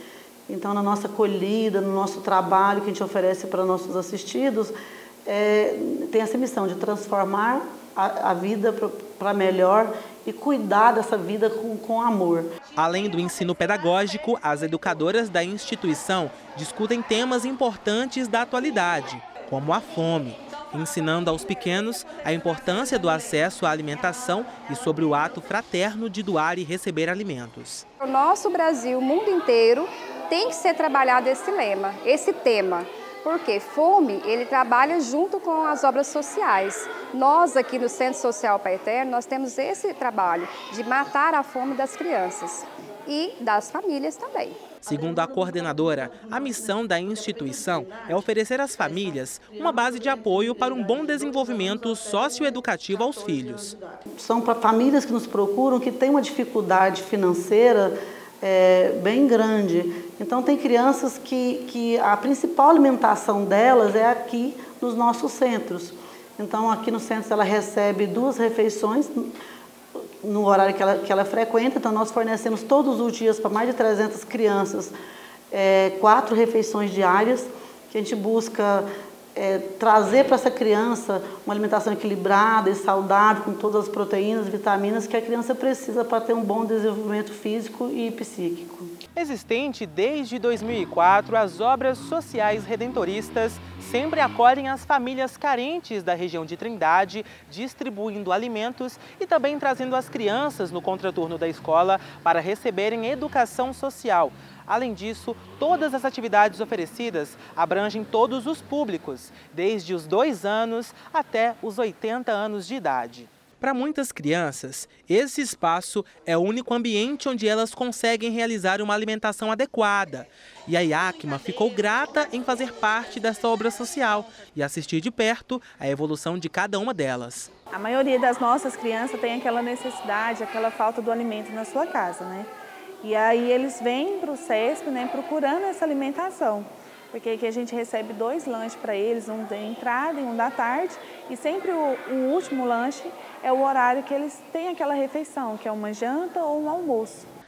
Então, na nossa acolhida, no nosso trabalho que a gente oferece para nossos assistidos, é, tem essa missão de transformar a, a vida para melhor e cuidar dessa vida com, com amor. Além do ensino pedagógico, as educadoras da instituição discutem temas importantes da atualidade, como a fome, ensinando aos pequenos a importância do acesso à alimentação e sobre o ato fraterno de doar e receber alimentos. O nosso Brasil, o mundo inteiro, tem que ser trabalhado esse lema, esse tema. Porque fome, ele trabalha junto com as obras sociais. Nós aqui no Centro Social Pai Eterno, nós temos esse trabalho de matar a fome das crianças e das famílias também. Segundo a coordenadora, a missão da instituição é oferecer às famílias uma base de apoio para um bom desenvolvimento socioeducativo aos filhos. São para famílias que nos procuram que têm uma dificuldade financeira é, bem grande. Então, tem crianças que, que a principal alimentação delas é aqui nos nossos centros. Então, aqui no centro ela recebe duas refeições no horário que ela, que ela frequenta. Então, nós fornecemos todos os dias para mais de 300 crianças é, quatro refeições diárias, que a gente busca é, trazer para essa criança uma alimentação equilibrada e saudável, com todas as proteínas, vitaminas que a criança precisa para ter um bom desenvolvimento físico e psíquico. Existente desde 2004, as obras sociais redentoristas sempre acolhem as famílias carentes da região de Trindade, distribuindo alimentos e também trazendo as crianças no contraturno da escola para receberem educação social. Além disso, todas as atividades oferecidas abrangem todos os públicos, desde os dois anos até os 80 anos de idade. Para muitas crianças, esse espaço é o único ambiente onde elas conseguem realizar uma alimentação adequada. E a IACMA ficou grata em fazer parte dessa obra social e assistir de perto a evolução de cada uma delas. A maioria das nossas crianças tem aquela necessidade, aquela falta do alimento na sua casa, né? E aí eles vêm para o CESP né, procurando essa alimentação. Porque aqui a gente recebe dois lanches para eles, um da entrada e um da tarde. E sempre o, o último lanche é o horário que eles têm aquela refeição, que é uma janta ou um almoço.